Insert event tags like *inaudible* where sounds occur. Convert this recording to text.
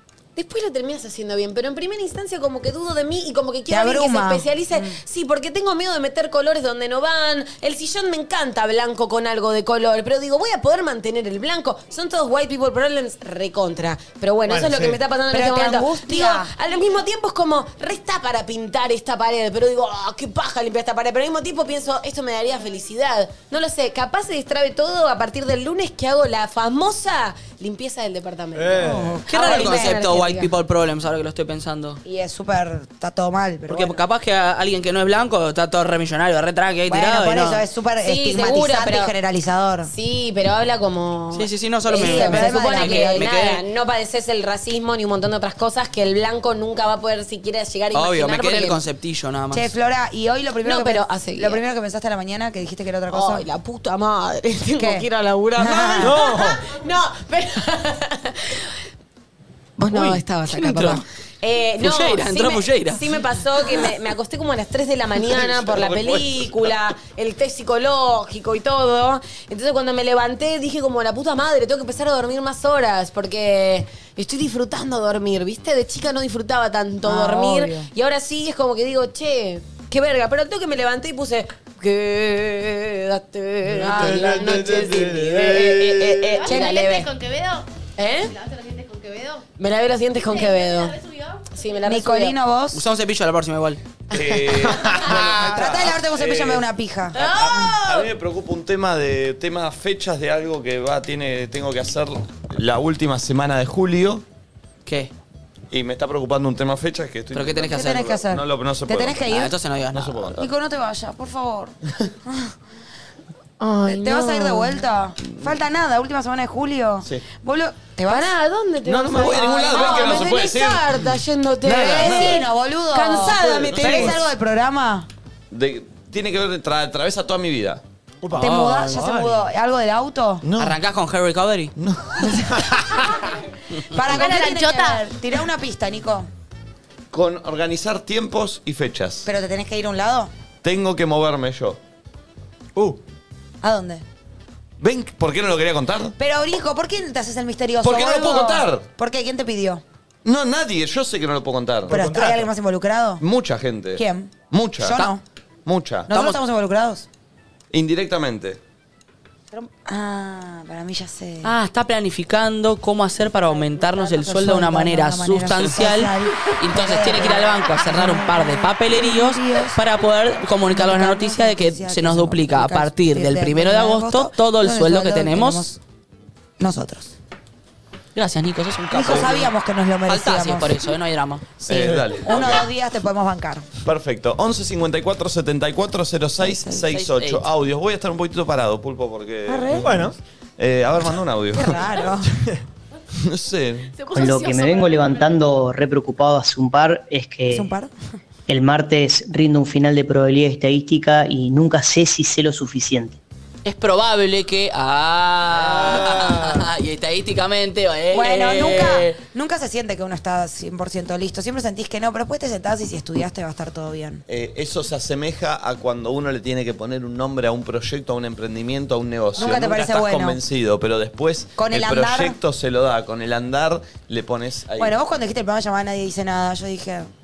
Después lo terminas haciendo bien, pero en primera instancia como que dudo de mí y como que quiero alguien que se abruma. Mm. especialice. Sí, porque tengo miedo de meter colores donde no van. El sillón me encanta blanco con algo de color, pero digo, voy a poder mantener el blanco. Son todos white people problems recontra. Pero bueno, Bueno, eso es lo sí. que me está pasando Pero en este te momento. angustia. Digo, al mismo tiempo es como, resta para pintar esta pared, pero digo, ah, qué paja limpiar esta pared. Pero al mismo tiempo pienso, esto me daría felicidad. No lo sé, capaz se distrae todo a partir del lunes que hago la famosa limpieza del departamento. Eh. Qué raro el Ahora, concepto energética. White People Problems, ahora que lo estoy pensando. Y es súper, está todo mal, pero Porque bueno. capaz que a alguien que no es blanco está todo re millonario, re tranqui ahí Bueno, tirado. por y no. eso es súper Sí, estigmatizante seguro, pero- y generalizador. Sí, pero habla como. Sí, sí, sí, no, solo Sí, me- pero me- se supone me que quedé- me nada, quedé- no padeces el racismo ni un montón de otras cosas que el blanco nunca va a poder siquiera llegar a Obvio, imaginar. me quedé en el porque- conceptillo nada más. Che, Flora, y hoy lo primero, No, que pero pens- hace lo bien. primero que pensaste a la mañana, que dijiste que era otra cosa. Ay, la puta madre. *laughs* Tengo ¿Qué? que ir a laburar. Ah. No, *laughs* no, pero. *laughs* Vos no Uy, estabas ¿quién acá, entró? papá. Eh, Fulleira, sí entró me, Fulleira. Sí me pasó que me, me acosté como a las 3 de la mañana por la Re puesto. película, el test psicológico y todo. Entonces cuando me levanté dije como la puta madre, tengo que empezar a dormir más horas porque estoy disfrutando dormir, ¿viste? De chica no disfrutaba tanto Ah, dormir obvio. y ahora sí es como que digo, che, qué verga. Pero al toque me levanté y puse, quédate a la noche sin ti". Eh, eh, eh, eh, ¿Te Che, la lavaste los dientes leve. con Quevedo? ¿eh? ¿Te lavaste los dientes con Quevedo? Me lavé los dientes con ¿Eh? Quevedo. ¿La resubió? Sí, me la resubió. Nicolino, vos. Usa un cepillo a la próxima igual. Eh, Ah, Tratá de lavarte con cepillo Eh, me da una pija. A *laughs* mí me preocupa un tema de temas fechas de algo que va tiene tengo que hacer la última semana de julio ¿Qué? y me está preocupando un tema fechas que estoy ¿Pero qué tenés que ¿Qué hacer? tenés que hacer? No lo- no se ¿Te puede. tenés que ir? Ah, entonces no digas No nada. se puede contar. Nico, no te vayas, por favor. Ay, ¿Te no. vas a ir de vuelta? Falta nada, última semana de julio. Sí. Vos lo- ¿Te vas? Pará, ¿a dónde te No, vas no me voy a ningún lado, ven que no me se puede tenés decir. harta yéndote. Nada, nada. Vecino, boludo. Cansada me tenés. ¿Tenés algo del programa? De- tiene que ver, tra- atraviesa toda mi vida. Upa. ¿Te mudás? ¿Ya se mudó? ¿Algo del auto? No. ¿Arrancás con Hair Recovery? ¿Para ¿Van a la anchota? Tirá una pista, Nico. Con organizar tiempos y fechas. ¿Pero te tenés que ir a un lado? Tengo que moverme yo. Uh. ¿A dónde? ¿Ven por qué no lo quería contar? Pero, Nico, ¿por qué te haces el misterioso? Porque no lo boludo? puedo contar. ¿Por qué? ¿Quién te pidió? No, nadie. Yo sé que no lo puedo contar. ¿Pero contrato. hay alguien más involucrado? Mucha gente. ¿Quién? Mucha. Yo no. Mucha. ¿Nosotros estamos involucrados? Indirectamente. Ah, para mí ya sé. Ah, está planificando cómo hacer para aumentarnos el Aumentarnos el sueldo de una sueldo, manera de una manera sustancial. sustancial. Entonces tiene que ir al banco a cerrar un par de papeleríos para poder comunicarnos la noticia de que se nos duplica a partir del primero de agosto todo el sueldo que tenemos. Nosotros. Gracias, Nico, sos un capo. Nico, sabíamos que nos lo merecíamos. Faltás por eso, eh, no hay drama. Sí. Eh, dale. Uno o Ok. dos días te podemos bancar. Perfecto. 11 54 74 06 68. Audios. Voy a estar un poquitito parado, pulpo, porque. Bueno. Eh, a ver, manda un audio. *laughs* Qué raro. *laughs* No sé. Se puso Con lo que ansioso. me vengo levantando re preocupado hace un par es Eh, que ¿Es un par? el martes rindo un final de probabilidad estadística y nunca sé si sé lo suficiente. Es probable que. Ah, *laughs* y estadísticamente. eh, Bueno, nunca, nunca se siente que uno está 100% listo. Siempre sentís que no, pero después te sentás y si estudiaste va a estar todo bien. Eh, eso se asemeja a cuando uno le tiene que poner un nombre a un proyecto, a un emprendimiento, a un negocio. Nunca te parece estás bueno. convencido, pero después Con el andar. proyecto se lo da. Con el andar le pones ahí. Bueno, vos cuando dijiste el programa llamada nadie dice nada, yo dije...